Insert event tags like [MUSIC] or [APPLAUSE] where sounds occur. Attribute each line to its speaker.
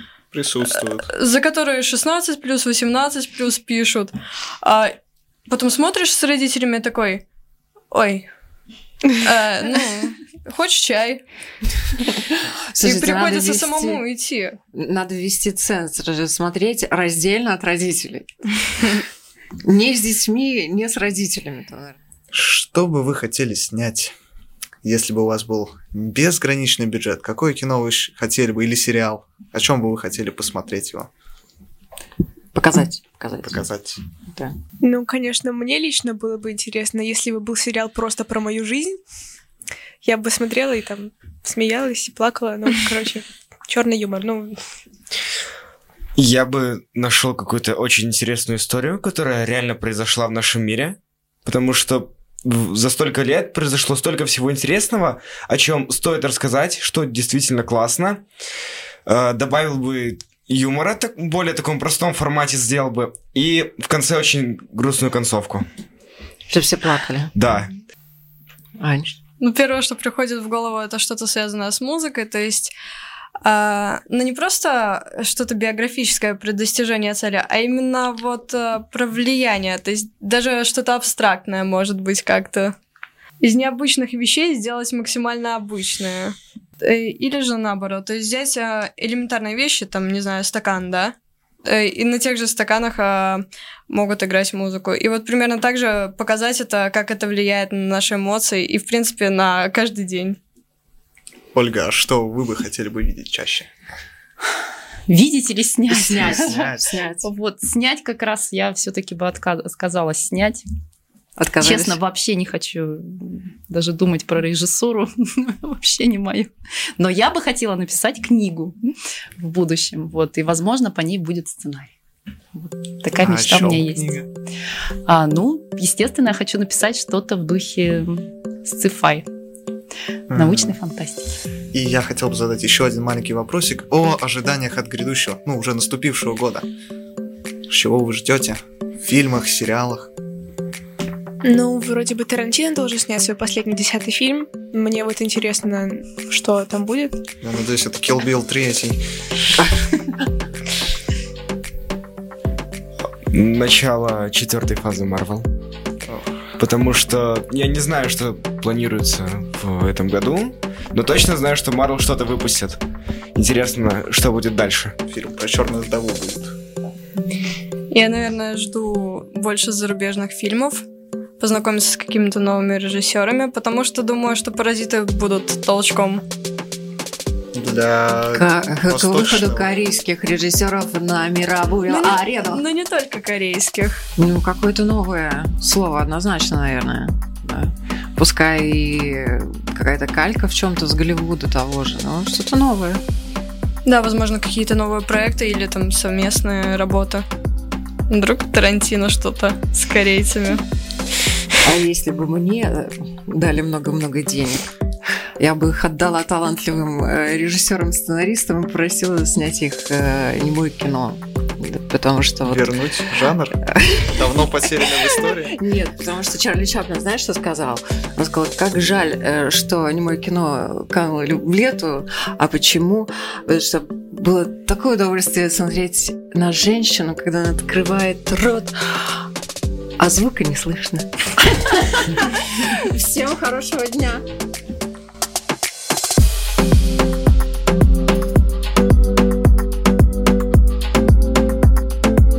Speaker 1: Присутствуют.
Speaker 2: за которые 16 плюс, 18 плюс пишут. А потом смотришь с родителями такой, ой, э, ну, хочешь чай? [LAUGHS]
Speaker 3: Слушайте,
Speaker 2: и приходится
Speaker 3: вести-
Speaker 2: самому идти.
Speaker 3: Надо ввести цензор, же смотреть раздельно от родителей. [LAUGHS] Не с детьми, не с родителями.
Speaker 1: Что бы вы хотели снять, если бы у вас был безграничный бюджет? Какое кино вы хотели бы или сериал? О чем бы вы хотели посмотреть его?
Speaker 3: Показать. Показать.
Speaker 1: Показать.
Speaker 3: Да.
Speaker 4: Ну, конечно, мне лично было бы интересно, если бы был сериал просто про мою жизнь. Я бы смотрела и там смеялась и плакала. Ну, [LAUGHS] короче, черный юмор. Ну,
Speaker 5: Я бы нашел какую-то очень интересную историю, которая реально произошла в нашем мире, потому что за столько лет произошло столько всего интересного, о чем стоит рассказать, что действительно классно. Э, Добавил бы юмора, так, в более таком простом формате сделал бы, и в конце очень грустную концовку.
Speaker 3: Чтобы все плакали.
Speaker 5: Да.
Speaker 3: Анч.
Speaker 2: Ну, первое, что приходит в голову, это что-то связанное с музыкой, то есть а, ну, не просто что-то биографическое про достижение цели, а именно вот а, про влияние, то есть даже что-то абстрактное может быть как-то. Из необычных вещей сделать максимально обычное. Э, Или же наоборот, то есть взять а, элементарные вещи, там, не знаю, стакан, да, Э, и на тех же стаканах а, могут играть музыку. И вот примерно так же показать это, как это влияет на наши эмоции и, в принципе, на каждый день.
Speaker 1: Ольга, а что вы бы хотели бы видеть чаще?
Speaker 6: Видеть или снять?
Speaker 3: Снять.
Speaker 1: Снять. [LAUGHS]
Speaker 3: Снять.
Speaker 6: Вот, снять как раз я все-таки бы отка- сказала снять.
Speaker 3: Отказались.
Speaker 6: Честно, вообще не хочу даже думать про режиссуру. [LAUGHS] вообще не мое. Но я бы хотела написать книгу в будущем. Вот, и, возможно, по ней будет сценарий. Вот такая
Speaker 1: А
Speaker 6: мечта у меня
Speaker 1: чём
Speaker 6: есть.
Speaker 1: книга?
Speaker 6: А, ну, естественно, я хочу написать что-то в духе sci-fi, научной фантастики.
Speaker 1: И я хотел бы задать еще один маленький вопросик о ожиданиях от грядущего, ну, уже наступившего года. Чего вы ждете? В фильмах, сериалах?
Speaker 4: Ну, вроде бы Тарантино должен снять свой последний десятый фильм. Мне вот интересно, что там будет.
Speaker 1: Я надеюсь, это Kill Bill 3.
Speaker 5: Начало четвертой фазы Марвел. Потому что я не знаю, что планируется в этом году, но точно знаю, что Марвел что-то выпустит. Интересно, что будет дальше.
Speaker 1: Фильм про черную вдову будет.
Speaker 2: Я, наверное, жду больше зарубежных фильмов, познакомиться с какими-то новыми режиссерами, потому что думаю, что паразиты будут толчком.
Speaker 1: Для
Speaker 3: К, к выходу корейских режиссеров на мировую
Speaker 2: Ну, не-
Speaker 3: арену.
Speaker 2: Ну, не только корейских.
Speaker 3: Ну, какое-то новое слово, однозначно, наверное. да. Пускай и какая-то калька в чем-то с Голливуда того же, но что-то новое.
Speaker 2: Да, возможно, какие-то новые проекты или там совместные работы. Вдруг Тарантино что-то с корейцами.
Speaker 3: А если бы мне дали много-много денег, я бы их отдала талантливым э, режиссерам-сценаристам и попросила снять их э, немое кино. Потому что вот...
Speaker 1: Вернуть жанр, давно потерянный в истории.
Speaker 3: Нет, потому что Чарли Чаплин, знаешь, что сказал? Он сказал, как жаль, э, что немое кино кануло в лету. А почему? Потому что было такое удовольствие смотреть на женщину, когда она открывает рот, а звука не слышно. Всем хорошего дня!